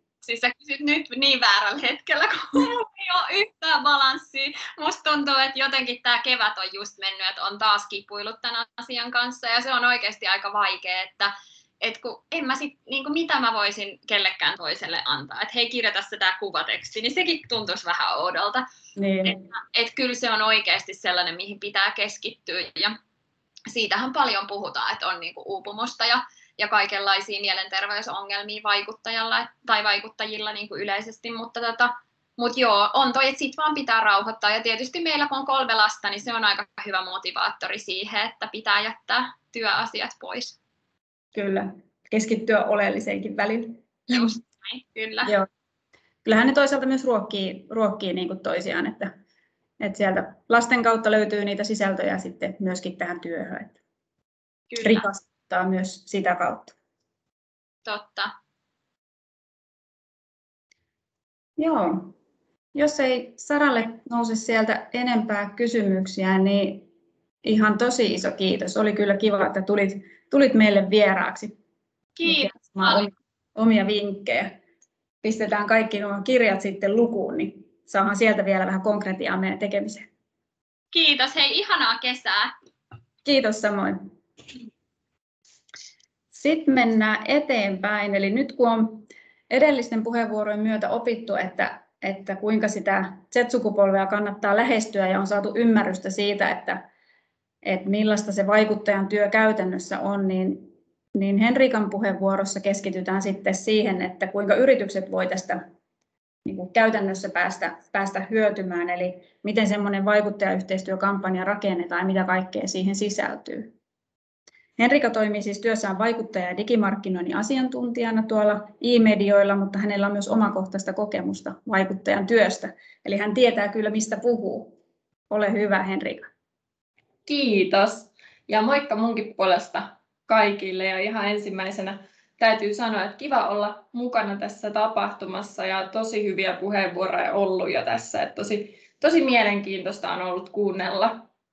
Siis sä kysyt nyt niin väärällä hetkellä, kun ei ole yhtään balanssia. Musta tuntuu, että jotenkin tämä kevät on just mennyt, että on taas kipuillut tämän asian kanssa ja se on oikeasti aika vaikea, että et kun en mä sit, niin kuin mitä mä voisin kellekään toiselle antaa, että hei kirjoita se tämä kuvateksti, niin sekin tuntuisi vähän oudolta. Niin. Että et kyllä se on oikeasti sellainen, mihin pitää keskittyä ja siitähän paljon puhutaan, että on niin kuin uupumusta ja, ja kaikenlaisia mielenterveysongelmia vaikuttajalla tai vaikuttajilla niin kuin yleisesti, mutta tota, Mutta joo, on toi, että sit vaan pitää rauhoittaa. Ja tietysti meillä kun on kolme lasta, niin se on aika hyvä motivaattori siihen, että pitää jättää työasiat pois. Kyllä, keskittyä oleelliseenkin välillä. Just näin, kyllä. Joo. Kyllähän ne toisaalta myös ruokkii, ruokkii niin kuin toisiaan, että, että sieltä lasten kautta löytyy niitä sisältöjä sitten myöskin tähän työhön. Että kyllä. Rikastaa myös sitä kautta. Totta. Joo. Jos ei Saralle nouse sieltä enempää kysymyksiä, niin ihan tosi iso kiitos. Oli kyllä kiva, että tulit, tulit meille vieraaksi. Kiitos. Omia vinkkejä. Pistetään kaikki nuo kirjat sitten lukuun, niin saadaan sieltä vielä vähän konkretiaa meidän tekemiseen. Kiitos. Hei, ihanaa kesää. Kiitos samoin. Sitten mennään eteenpäin. Eli nyt kun on edellisten puheenvuorojen myötä opittu, että, että kuinka sitä Z-sukupolvea kannattaa lähestyä ja on saatu ymmärrystä siitä, että, että millaista se vaikuttajan työ käytännössä on, niin, niin Henrikan puheenvuorossa keskitytään sitten siihen, että kuinka yritykset voi tästä niin kuin käytännössä päästä, päästä hyötymään, eli miten semmoinen vaikuttajayhteistyökampanja rakennetaan ja mitä kaikkea siihen sisältyy. Henrika toimii siis työssään vaikuttaja- ja digimarkkinoinnin asiantuntijana tuolla e-medioilla, mutta hänellä on myös omakohtaista kokemusta vaikuttajan työstä. Eli hän tietää kyllä, mistä puhuu. Ole hyvä, Henrika. Kiitos. Ja moikka munkin puolesta kaikille. Ja ihan ensimmäisenä täytyy sanoa, että kiva olla mukana tässä tapahtumassa ja tosi hyviä puheenvuoroja ollut jo tässä. Että tosi, tosi mielenkiintoista on ollut kuunnella.